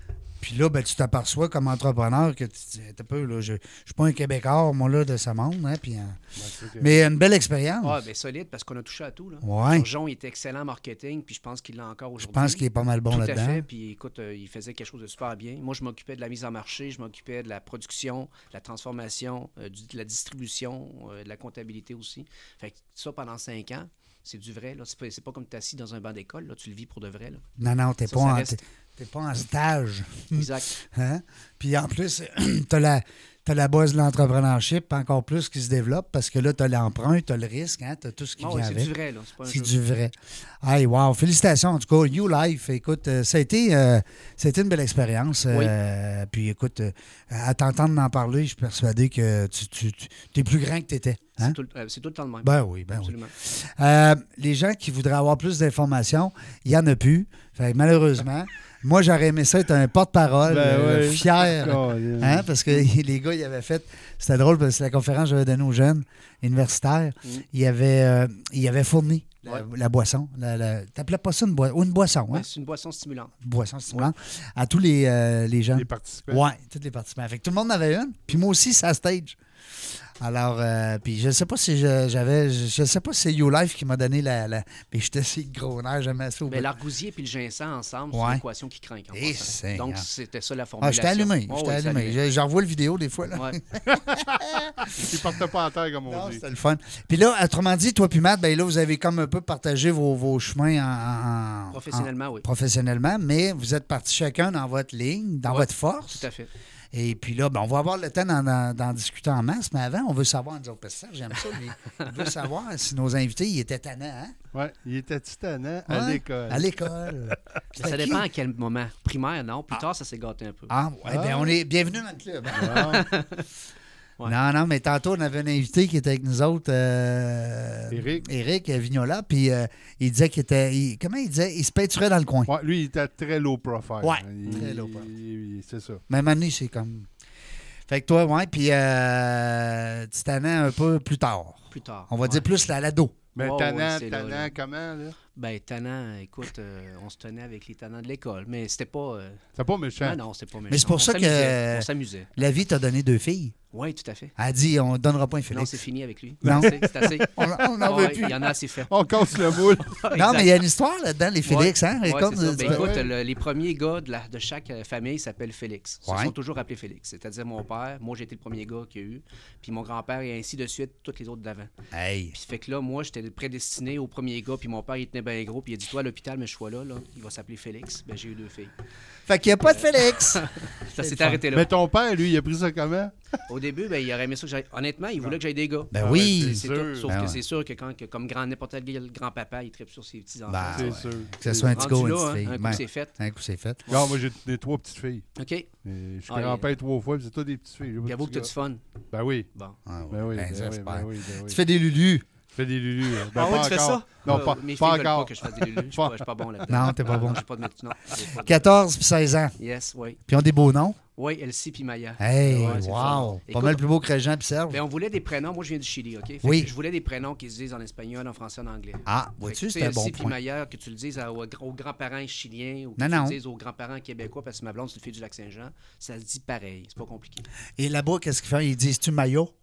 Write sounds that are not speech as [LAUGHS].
Puis là, ben, tu t'aperçois comme entrepreneur que tu te dis, Attends un peu, là, je ne suis pas un Québécois, moi, là, de ce monde. hein, puis, euh, Ben, c'est que- mais une belle expérience. Ah, ben solide, parce qu'on a touché à tout. Là. Ouais. Turgeon était excellent en marketing, puis je pense qu'il l'a encore je aujourd'hui. pense qu'il est pas mal bon Tout à fait. là-dedans. Puis écoute, euh, il faisait quelque chose de super bien. Moi, je m'occupais de la mise en marché, je m'occupais de la production, de la transformation, euh, du- de la distribution, euh, de la comptabilité aussi. Fait que ça, pendant cinq ans, c'est du vrai. Là. C'est, pas, c'est pas comme tu assis dans un banc d'école. Là. Tu le vis pour de vrai. Là. Non, non, t'es Ça, pas, ça en- reste. t'es- t'es pas en stage. Exact. Hein? Puis en plus, [CLEARS THROAT] tu as la, t'as la base de l'entrepreneurship encore plus qui se développe parce que là, tu as l'emprunt, tu as le risque, hein, tu as tout ce qui Ah vient ouais, c'est avec. du vrai, là. C'est pas un C'est du jeu. vrai. Hey, wow. Félicitations, en tout cas. You Life, écoute, euh, ça, a été, euh, ça a été une belle expérience. Oui. Euh, puis écoute, euh, à t'entendre m'en parler, je suis persuadé que tu, tu, es plus grand que tu étais. C'est tout, le- euh, c'est tout le temps le même. Ben oui, hein? ben oui. Absolument. Euh, les gens qui voudraient avoir plus d'informations, il n'y en a plus. Fait que malheureusement, moi, j'aurais aimé ça être un porte-parole Ben euh, oui. fier. Colin. Hein, parce que [LAUGHS] les gars, ils avaient fait. C'était drôle parce que c'est la conférence que j'avais donnée aux jeunes universitaires. Mm. Ils, avaient, euh, ils avaient fourni la, Ouais. la boisson. La, la- T'appelais pas ça une boisson? Une boisson, hein? Ouais, Ben, c'est une boisson stimulante. Boisson stimulante. À tous les, euh, les jeunes. Les participants. Ouais, tous les participants. Fait que tout le monde en avait une. Puis moi aussi, ça stage. Alors, euh, puis je sais pas si je- j'avais. Je, je sais pas si c'est You Life qui m'a donné la. la- Mais j'étais [LAUGHS] si gros nerf, j'aimais ça. au Mais bout. Ben, l'argousier puis le ginseng ensemble, c'est Ouais. une équation qui craint. en Eh, passant. Seigneur. Donc, c'était ça la formulation. Ah, j'étais allumé. Oh, J'étais oui, c'est allumé. Je- Ah, J'en revois le vidéo des fois. Là. Ouais. Ils partent pas en terre, comme on Non, dit. Ah, c'était le fun. Puis là, autrement dit, toi puis Matt, ben là, vous avez comme un peu partagé vos, vos chemins en- en, en- Professionnellement, oui. en- professionnellement, mais vous êtes partis chacun dans votre ligne, dans Ouais, votre force. Tout à fait. Et puis là, ben, on va avoir le temps d'en- d'en d'en discuter en masse, mais avant, on veut savoir, nous autres, parce que ça, j'aime ça, lui. on veut savoir si nos invités, ils étaient tannants, hein? Ouais, il était titanant Hein? à l'école. À l'école. Ça C'était qui? dépend à quel moment. Primaire, non. Plus tard, ça s'est gâté un peu. Ah, ouais, ben, on est bienvenue dans le club. hein? Ah, [LAUGHS] Ouais. Non, non, mais tantôt, on avait un invité qui était avec nous autres. euh, Éric. Éric Vignola, puis euh, il disait qu'il était. il- comment il disait Il se peinturait dans le coin. ouais, lui, il était très low profile. Ouais, Il- très low profile. il- il- C'est ça. Même année, c'est comme. Fait que toi, ouais, puis euh, tu t'en as un peu plus tard. Plus tard. On va ouais. dire plus la lado. Mais Ouais, ouais, tannant, c'est là, tannant, là. comment, là? Ben, tannant, écoute, euh, on se tenait avec les tannants de l'école. Mais c'était pas. euh, C'est pas méchant. Non, non, c'était pas méchant. Mais c'est pour On ça que- s'amusait, On s'amusait. La vie t'a donné deux filles. Oui, tout à fait. Elle dit on donnera pas un Non, Félix. c'est fini avec lui. Non. C'est c'est assez. [LAUGHS] Ah on on n'en Ouais, veut plus. Il y en a assez fait. On casse le moule. [LAUGHS] Non, mais il y a une histoire là-dedans, les Félix, hein? Ouais, Comme- c'est ça. Ben, tu- ouais. écoute, le- les premiers gars de, la- de chaque euh, famille s'appellent Félix. Ils Ouais. se sont toujours appelés Félix. C'est-à-dire mon père, moi j'ai été le premier gars qu'il y a eu, puis mon grand-père et ainsi de suite, tous les autres d'avant. Hey. Puis fait que là, moi j'étais prédestiné au premier gars, puis mon père il tenait bien bien gros, puis il a dit Toi, à l'hôpital, mais je suis là, là, il va s'appeler Félix. Ben, j'ai eu deux filles. Fait qu'il n'y a pas de [LAUGHS] Félix. Ça le s'est fun. arrêté là. Mais ton père, lui, il a pris ça comment? Au début, ben, il aurait aimé ça que j'aille. Honnêtement, il voulait que j'aille des gars. Ben Ah, oui, ouais, C'est sûr. tout. Sauf Ben que ouais. c'est sûr que, quand, que comme grand n'importe quel grand-papa, il tripe sur ses petits-enfants. Ben, c'est ouais. sûr. que ce soit un petit gars ou Rendu une là, petite hein, fille. un coup, Ben, c'est fait. un coup, c'est fait. Non, moi, j'ai j'ai trois petites filles. OK. Et je suis Ah, grand-père trois fois, puis c'est toutes des petites filles. J'ai pas de J'avoue que petits t'as du fun. gars. Ben oui. Bon. Ah ouais, Ben oui, ben ben, oui, j'espère. ben oui, ben oui. Tu fais des lulus. Je fais des lulus. hein. Ben, ah ouais, pas tu fais encore. ça? Non, Euh, pas, mes filles pas veulent encore. pas que je fasse [LAUGHS] des lulus. Je suis pas- je suis pas bon là-dedans. Non, t'es pas bon. J'ai pas de métier. Non, j'ai pas de- 14 puis 16 ans. Yes, oui. Puis ils ont des beaux noms. Oui, Elsie puis Maya. Hey, Ouais, c'est le fun. wow. Pas Écoute, mal plus beau que Régent puis Serge. Ben, on voulait des prénoms. Moi, je viens du Chili, OK? Fait que Oui. Je voulais des prénoms qui se disent en espagnol, en français, en anglais. Ah, Fait que, vois-tu, tu sais, c'est un Elsie bon puis point. Maya, que tu le dises à- aux, aux grands-parents chiliens ou que Non, tu non. le dises aux grands-parents québécois, parce que ma blonde, c'est une fille du Lac-Saint-Jean, ça se dit pareil. C'est pas compliqué. Et là-bas, qu'est-ce qu'ils font? Ils disent-tu maillot?